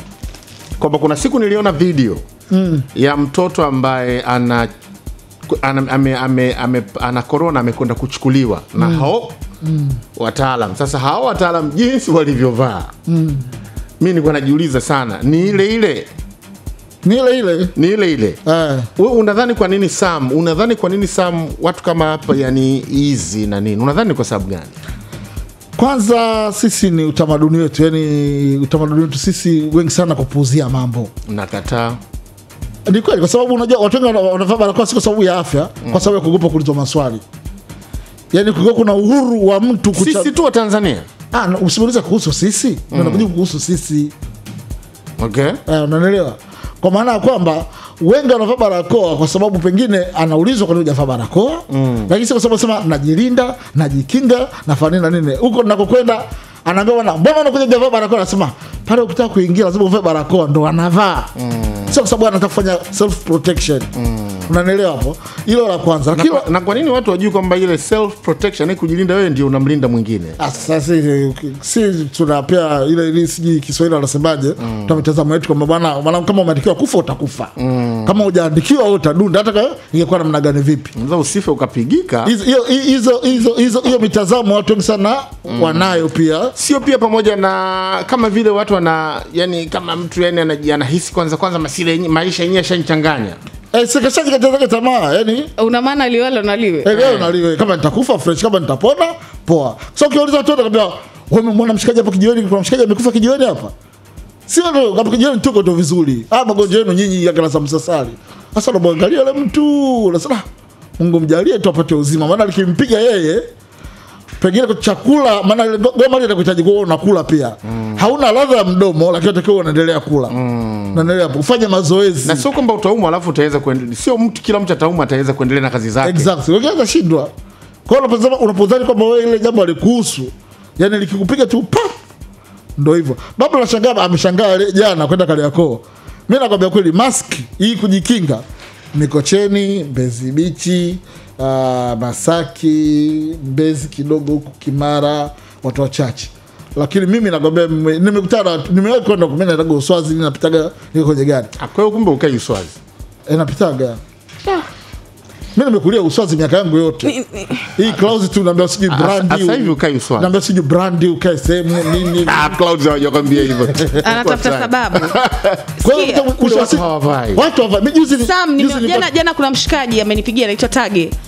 kwamba kuna siku niliona video mm. ya mtoto ambaye ana ana, ame, ame, ame, ana corona amekwenda kuchukuliwa na hao mm. wataalam. Sasa hao wataalam jinsi walivyovaa mm. mi nilikuwa najiuliza sana, ni ile ile ni ile ile ni ile ile eh. wewe unadhani kwa nini Sam, unadhani kwa nini Sam watu kama hapa yani hizi na nini, unadhani kwa sababu gani? Kwanza sisi ni utamaduni wetu, yani utamaduni wetu sisi wengi sana kupuuzia mambo. Nakataa. Ni kweli, kwa sababu unajua watu wengi wanavaa barakoa si kwa sababu ya afya, mm, kwa sababu ya kuogopa kuulizwa maswali. Yani kulikuwa kuna uhuru wa mtu kucha... Sisi tu wa Tanzania. Ah, usimulize kuhusu sisi, mm. nakujibu kuhusu sisi Okay. eh, unanielewa? Kwa maana ya kwamba wengi wanavaa barakoa kwa sababu pengine anaulizwa kwa nini hujavaa barakoa mm. lakini si kwa sababu sema najilinda, najikinga, nafanya nini na nini. Huko nakokwenda anaambia bwana, mbona unakuja hujavaa barakoa? Anasema pale ukitaka kuingia lazima uvae barakoa, ndo anavaa mm. sio kwa sababu anataka kufanya self protection mm. Unanielewa hapo? Hilo la kwanza, lakini na, na kwa nini watu wajui kwamba ile self protection ni kujilinda wewe ndio unamlinda mwingine? Ah, Sasa si, si tunapea ile ile siji Kiswahili wanasemaje, mm. tuna mitazamo yetu kwamba bwana bwana, kama umeandikiwa kufa utakufa, mm. kama hujaandikiwa wewe utadunda, hata kama ingekuwa namna gani vipi. Unaweza usife ukapigika. Hizo hizo hizo hizo hiyo mitazamo watu wengi sana mm. wanayo pia. Sio pia pamoja na kama vile watu wana yani kama mtu yani anahisi kwanza kwanza masile maisha yenyewe yashanichanganya. Eh, sikashaji katazake tamaa, yani una maana liwalo na liwe eh, leo naliwe kama nitakufa fresh, kama nitapona poa. So ukiuliza watu watakwambia wewe mshikaji hapo kijiweni, kuna mshikaji amekufa kijiweni hapa. Sio ndo hapo kijiweni tuko ndo vizuri. Ah, magonjwa yenu nyinyi ya kana samsasali. Sasa unamwangalia yule mtu, unasema "Ah, Mungu mjalie tu apate uzima, maana likimpiga yeye pengine kwa chakula, maana ile go- goma ile inakuhitaji kuwa unakula pia. mm. Hauna ladha ya mdomo, lakini utakiwa unaendelea kula. Unaendelea hapo, ufanye mazoezi. Na sio kwamba utaumwa alafu utaweza kuendelea. Sio mtu kila mtu ataumwa ataweza kuendelea na kazi zake. Exactly. Wengine atashindwa. Kwa hiyo unapozama unapodhani kwamba wewe ile jambo alikuhusu, yani likikupiga tu pa ndio hivyo. Baba anashangaa ameshangaa ile jana kwenda Kariakoo. Mimi nakwambia kweli mask hii kujikinga Mikocheni, Mbezi Bichi, uh, Masaki, Mbezi kidogo huku Kimara, watu wachache. Lakini mimi nakwambia mme- nimekutana na nimewahi kwenda kumena naitaga Uswazi, napitaga niko kwenye gari. Ah, Kwa hiyo kumbe ukai Uswazi. E, napitaga. Mimi nimekulia Uswazi miaka yangu yote. Hii Clouds tu naambia sijui Ah, brandi. sasa hivi ukai Uswazi. Naambia sijui brandi ukae sehemu nini. Ah, Clouds hawajakwambia hivyo. anatafuta sababu Kwa hiyo watu hawavai. Watu hawavai. Mimi juzi jana, jana kuna mshikaji amenipigia anaitwa Tage